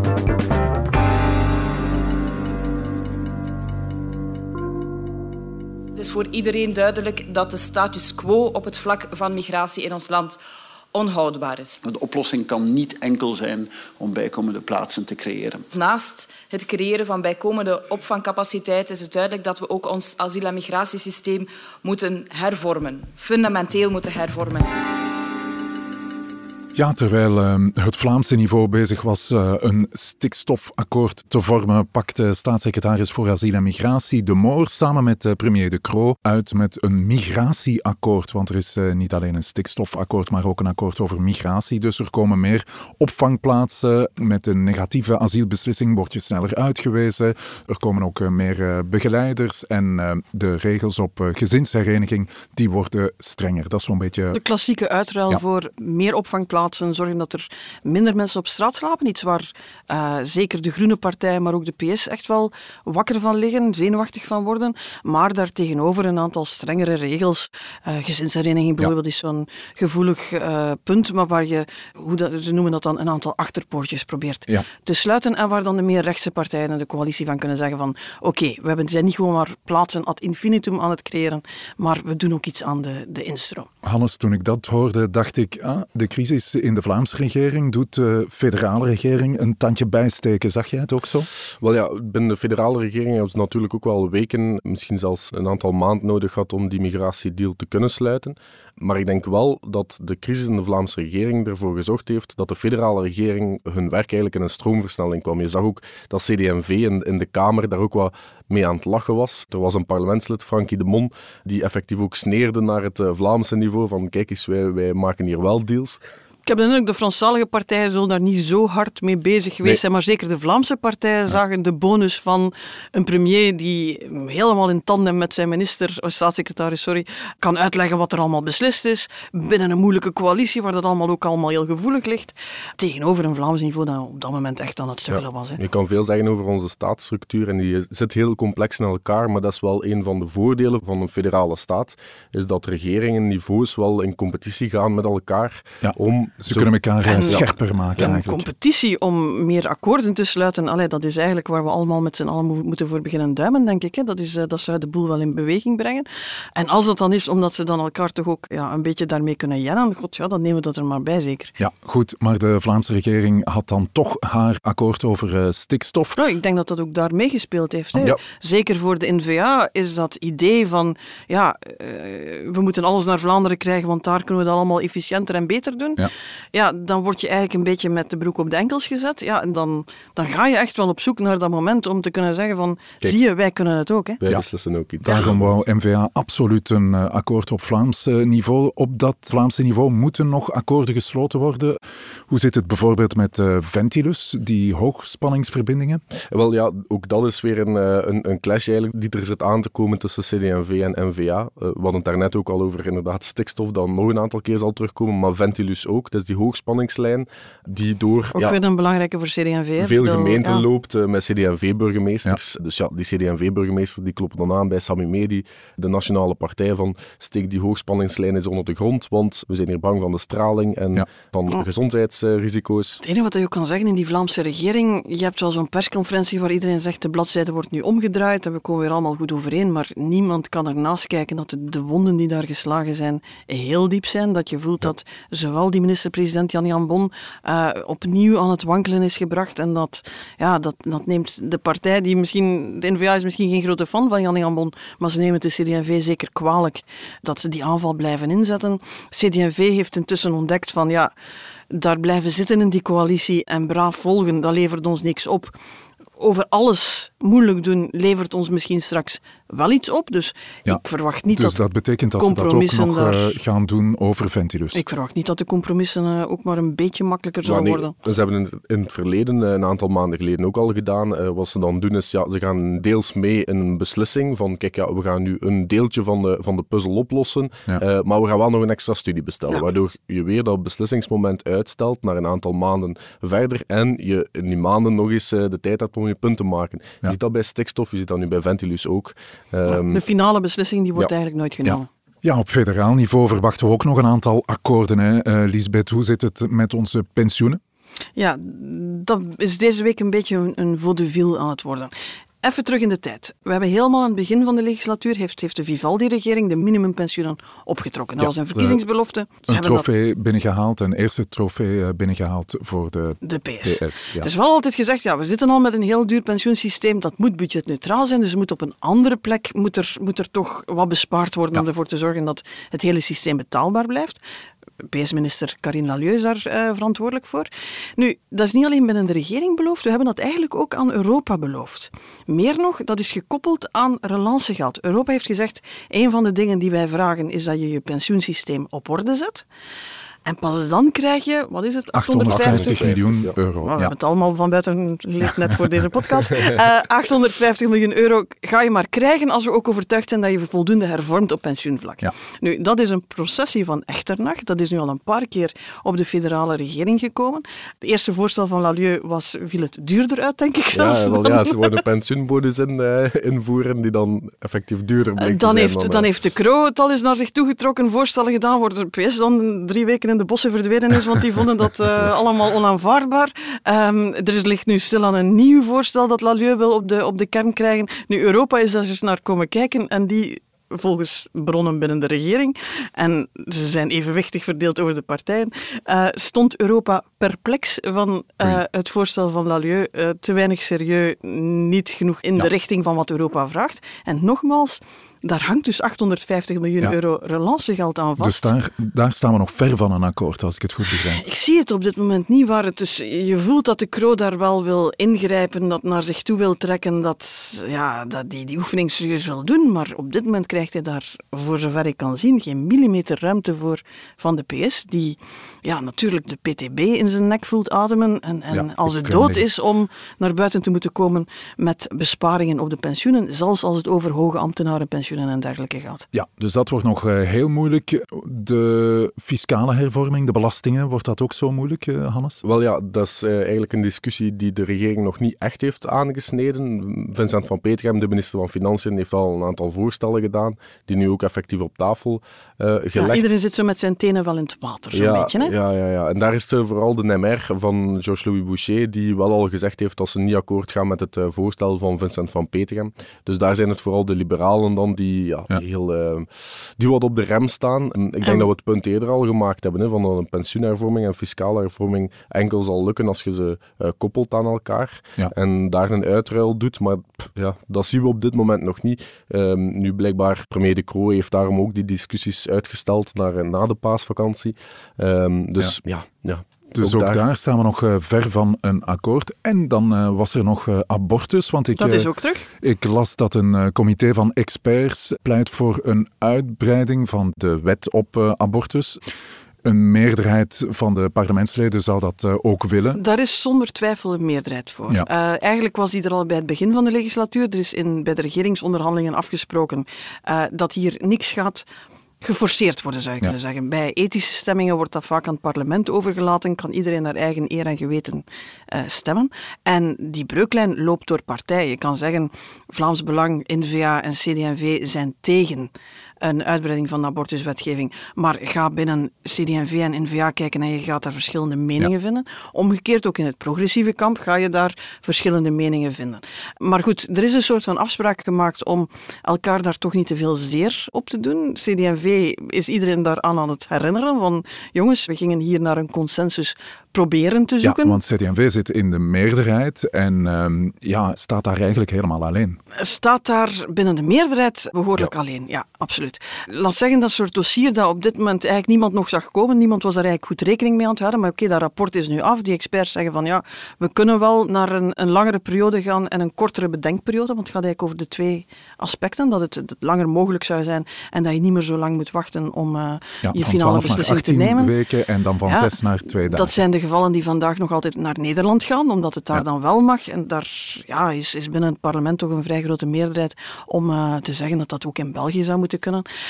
voor iedereen duidelijk dat de status quo op het vlak van migratie in ons land onhoudbaar is. De oplossing kan niet enkel zijn om bijkomende plaatsen te creëren. Naast het creëren van bijkomende opvangcapaciteit is het duidelijk dat we ook ons asiel- en migratiesysteem moeten hervormen, fundamenteel moeten hervormen. Ja, terwijl uh, het Vlaamse niveau bezig was uh, een stikstofakkoord te vormen, pakte staatssecretaris voor asiel en migratie De Moor samen met uh, premier De Croo uit met een migratieakkoord. Want er is eh, niet alleen een stikstofakkoord, maar ook een akkoord over migratie. Dus er komen meer opvangplaatsen. Met een negatieve asielbeslissing word je sneller uitgewezen. Er komen ook meer begeleiders en de regels op gezinshereniging, die worden strenger. Dat is zo'n beetje... De klassieke uitruil ja. voor meer opvangplaatsen zorgen dat er minder mensen op straat slapen. Iets waar uh, zeker de Groene Partij, maar ook de PS echt wel wakker van liggen, zenuwachtig van worden. Maar daartegenover een aantal strengere regels. Uh, gezinshereniging bijvoorbeeld ja. is zo'n gevoelig uh, punt, maar waar je, hoe dat, ze noemen dat dan, een aantal achterpoortjes probeert ja. te sluiten. En waar dan de meer rechtse partijen en de coalitie van kunnen zeggen van oké, okay, we hebben, zijn niet gewoon maar plaatsen ad infinitum aan het creëren, maar we doen ook iets aan de, de instroom. Hannes, toen ik dat hoorde, dacht ik, ah, de crisis in de Vlaamse regering doet de federale regering een tandje bijsteken. Zag jij het ook zo? Wel ja, binnen de federale regering hebben ze natuurlijk ook wel weken, misschien zelfs een aantal maanden nodig gehad om die migratiedeal te kunnen sluiten. Maar ik denk wel dat de crisis in de Vlaamse regering ervoor gezorgd heeft dat de federale regering hun werk eigenlijk in een stroomversnelling kwam. Je zag ook dat CD&V in, in de Kamer daar ook wat mee aan het lachen was. Er was een parlementslid, Frankie de Mon, die effectief ook sneerde naar het uh, Vlaamse niveau van kijk eens, wij, wij maken hier wel deals. Ik heb de indruk, de Franstalige partijen zullen daar niet zo hard mee bezig geweest nee. zijn, maar zeker de Vlaamse partijen ja. zagen de bonus van een premier die helemaal in tandem met zijn minister, of staatssecretaris, sorry, kan uitleggen wat er allemaal beslist is, binnen een moeilijke coalitie waar dat allemaal ook allemaal heel gevoelig ligt, tegenover een Vlaams niveau dat op dat moment echt aan het sukkelen ja. was. Hè. Je kan veel zeggen over onze staatsstructuur en die zit heel complex in elkaar, maar dat is wel een van de voordelen van een federale staat, is dat regeringen niveaus wel in competitie gaan met elkaar ja. om Ze kunnen elkaar en- scherper maken Een eigenlijk. competitie om meer akkoorden te sluiten, allee, dat is eigenlijk waar we allemaal met z'n allen mo- moeten voor beginnen duimen, denk ik. Hè. Dat, is, eh, dat zou de boel wel in beweging brengen. En als dat dan is, omdat ze dan elkaar toch ook ja, een beetje daarmee kunnen jennen, god ja, dan nemen we dat er maar bij, zeker. Ja, goed, maar de Vlaamse regering had dan toch haar akkoord over eh, stikstof. Nou, ik denk dat dat ook daar meegespeeld heeft. Hè. Ja. Zeker voor de N-VA is dat idee van, ja, eh, we moeten alles naar Vlaanderen krijgen, want daar kunnen we dat allemaal efficiënter en beter doen. Ja. Ja, dan word je eigenlijk een beetje met de broek op de enkels gezet. Ja, en dan, dan ga je echt wel op zoek naar dat moment om te kunnen zeggen van, Kijk. zie je, wij kunnen het ook. Hè. Wij Ja. beslissen ook iets. Daarom wou MVA absoluut een eh, akkoord op Vlaams eh, niveau. Op dat Vlaamse niveau moeten nog akkoorden gesloten worden. Hoe zit het bijvoorbeeld met eh, Ventilus, die hoogspanningsverbindingen? Wel ja, ook dat is weer een, een, een clash eigenlijk die er zit aan te komen tussen CD&V en NVA. We hadden het daarnet ook al over inderdaad stikstof, dat nog een aantal keer zal terugkomen, maar Ventilus ook. Is die hoogspanningslijn die door Ook ja, weer een belangrijke voor CD&V. veel gemeenten ja. loopt eh, met CD&V-burgemeesters. Dus ja, die CD&V-burgemeesters die kloppen dan aan bij Sami Medi, de nationale partij, van steek die hoogspanningslijn eens onder de grond, want we zijn hier bang van de straling en Ja. van Ja. gezondheidsrisico's. Het enige wat je ook kan zeggen in die Vlaamse regering, je hebt wel zo'n persconferentie waar iedereen zegt de bladzijde wordt nu omgedraaid en we komen weer allemaal goed overeen, maar niemand kan ernaast kijken dat de, de wonden die daar geslagen zijn heel diep zijn, dat je voelt dat zowel die minister-president Jan-Jan Bon eh, opnieuw aan het wankelen is gebracht en dat, ja, dat, dat neemt de partij die misschien, de N-VA is misschien geen grote fan van Jan-Jan Bon, maar ze nemen het de CD&V zeker kwalijk dat ze die aanval blijven inzetten. CD&V heeft intussen ontdekt van ja, daar blijven zitten in die coalitie en braaf volgen, dat levert ons niks op. Over alles moeilijk doen levert ons misschien straks wel iets op. Dus Ja, ik verwacht niet dus dat, dat betekent dat ze dat ook nog daar- eh, gaan doen over Ventilus. ik verwacht niet dat de compromissen eh, ook maar een beetje makkelijker zullen nee, worden. Ze hebben in, in het verleden, eh, een aantal maanden geleden ook al gedaan. eh, wat ze dan doen is, ja, ze gaan deels mee in een beslissing van, kijk, ja, we gaan nu een deeltje van de, van de puzzel oplossen, Ja. eh, maar we gaan wel nog een extra studie bestellen, Ja. waardoor je weer dat beslissingsmoment uitstelt naar een aantal maanden verder en je in die maanden nog eens eh, de tijd hebt om je punt te maken. Je ziet dat bij stikstof, je ziet dat nu bij Ventilus ook. Ehm, De finale beslissing die wordt ja. eigenlijk nooit genomen. Ja, op federaal niveau verwachten we ook nog een aantal akkoorden. Hè. Eh, Lisbeth, hoe zit het met onze pensioenen? Ja, dat is deze week een beetje een, een vaudeville aan het worden. Even terug in de tijd. We hebben helemaal aan het begin van de legislatuur heeft, heeft de Vivaldi-regering de minimumpensioenen opgetrokken. Dat Ja, was een verkiezingsbelofte. Ze Een hebben dat trofee binnengehaald, een eerste trofee eh, binnengehaald voor de de PS. PS. Ja. Er is wel altijd gezegd, ja, we zitten al met een heel duur pensioensysteem, dat moet budgetneutraal zijn, dus moet op een andere plek moet er, moet er toch wat bespaard worden om ervoor te zorgen dat het hele systeem betaalbaar blijft. PS-minister Karine Lalieu daar eh, verantwoordelijk voor. Nu, dat is niet alleen binnen de regering beloofd, we hebben dat eigenlijk ook aan Europa beloofd. Meer nog, dat is gekoppeld aan relancegeld. Europa heeft gezegd, een van de dingen die wij vragen is dat je je pensioensysteem op orde zet. En pas dan krijg je, wat is het, 850 miljoen Ja. euro. Nou, we ja. hebben het allemaal van buiten geleerd net voor deze podcast. Eh, 850 miljoen euro ga je maar krijgen als we ook overtuigd zijn dat je voldoende hervormt op pensioenvlak. Ja. Nu, dat is een processie van Echternach. Dat is nu al een paar keer op de federale regering gekomen. Het eerste voorstel van Lalieu was, viel het duurder uit, denk ik zelfs. ja, wel, dan- ja, ze worden pensioenbonus in, eh, invoeren die dan effectief duurder blijkt te Dan zijn heeft, dan, dan eh, heeft de Kroo het al eens naar zich toegetrokken, voorstellen gedaan, waar de PS dan drie weken in de bossen verdwenen is, want die vonden dat eh, allemaal onaanvaardbaar. Ehm, er ligt nu stil aan een nieuw voorstel dat Lalieu wil op de, op de kern krijgen. Nu, Europa is daar eens naar komen kijken en die volgens bronnen binnen de regering, en ze zijn evenwichtig verdeeld over de partijen, eh, stond Europa perplex van eh, het voorstel van Lalieu. te weinig serieus, niet genoeg in Ja. de richting van wat Europa vraagt. En nogmaals, daar hangt dus 850 miljoen Ja. euro relancegeld aan vast. Dus daar, daar staan we nog ver van een akkoord, als ik het goed begrijp. Ik zie het op dit moment niet waar het dus. Je voelt dat de Kro daar wel wil ingrijpen, dat naar zich toe wil trekken, dat, ja, dat die die oefening serieus wil doen. Maar op dit moment krijgt hij daar, voor zover ik kan zien, geen millimeter ruimte voor van de PS, die ja, natuurlijk de PTB in zijn nek voelt ademen. En, en Ja, als het dood is om naar buiten te moeten komen met besparingen op de pensioenen, zelfs als het over hoge en dergelijke gaat. Ja, dus dat wordt nog eh, heel moeilijk. De fiscale hervorming, de belastingen, wordt dat ook zo moeilijk, eh, Hannes? Wel ja, dat is eh, eigenlijk een discussie die de regering nog niet echt heeft aangesneden. Vincent van Petegem, de minister van Financiën, heeft al een aantal voorstellen gedaan, die nu ook effectief op tafel eh, gelegd Ja, iedereen zit zo met zijn tenen wel in het water, zo'n ja, beetje. Hè? Ja, ja, ja. En daar is het vooral de NMR van Georges-Louis Boucher, die wel al gezegd heeft dat ze niet akkoord gaan met het voorstel van Vincent van Petegem. Dus daar zijn het vooral de liberalen dan die, ja, Die, heel, die wat op de rem staan. En ik denk dat we het punt eerder al gemaakt hebben, hè, van dat een pensioenhervorming en fiscale hervorming enkel zal lukken als je ze koppelt aan elkaar. En daar een uitruil doet. Maar ja, dat zien we op dit moment nog niet. Um, nu blijkbaar, premier De Croo heeft daarom ook die discussies uitgesteld naar na de paasvakantie. Um, dus ja, ja, dus ook, daar... staan we nog uh, ver van een akkoord. En dan uh, was er nog uh, abortus. Want ik, dat is ook terug. Ik las dat een comité van experts pleit voor een uitbreiding van de wet op abortus. Een meerderheid van de parlementsleden zou dat ook willen. Daar is zonder twijfel een meerderheid voor. Ja. Uh, eigenlijk was die er al bij het begin van de legislatuur. Er is in, bij de regeringsonderhandelingen afgesproken uh, dat hier niks gaat geforceerd worden, zou je kunnen zeggen. Bij ethische stemmingen wordt dat vaak aan het parlement overgelaten, kan iedereen naar eigen eer en geweten uh, stemmen. En die breuklijn loopt door partijen. Je kan zeggen, Vlaams Belang, N-VA en CD&V zijn tegen een uitbreiding van de abortuswetgeving. Maar ga binnen CD&V en NVA kijken en je gaat daar verschillende meningen vinden. Omgekeerd ook in het progressieve kamp ga je daar verschillende meningen vinden. Maar goed, er is een soort van afspraak gemaakt om elkaar daar toch niet te veel zeer op te doen. CD&V is iedereen daaraan aan het herinneren van jongens, we gingen hier naar een consensus proberen te zoeken. Ja, want CD&V zit in de meerderheid en um, ja, staat daar eigenlijk helemaal alleen. Staat daar binnen de meerderheid behoorlijk alleen, ja, absoluut. Laat zeggen, dat soort dossier dat op dit moment eigenlijk niemand nog zag komen, niemand was daar eigenlijk goed rekening mee aan het houden, maar oké, dat rapport is nu af. Die experts zeggen van ja, we kunnen wel naar een, een langere periode gaan en een kortere bedenkperiode, want het gaat eigenlijk over de twee aspecten, dat het, het langer mogelijk zou zijn en dat je niet meer zo lang moet wachten om uh, ja, je finale beslissing te nemen. weken en dan van zes naar twee dagen. Dat zijn de gevallen die vandaag nog altijd naar Nederland gaan, omdat het daar dan wel mag. En daar ja, is, is binnen het parlement toch een vrij grote meerderheid om uh, te zeggen dat dat ook in België zou moeten kunnen.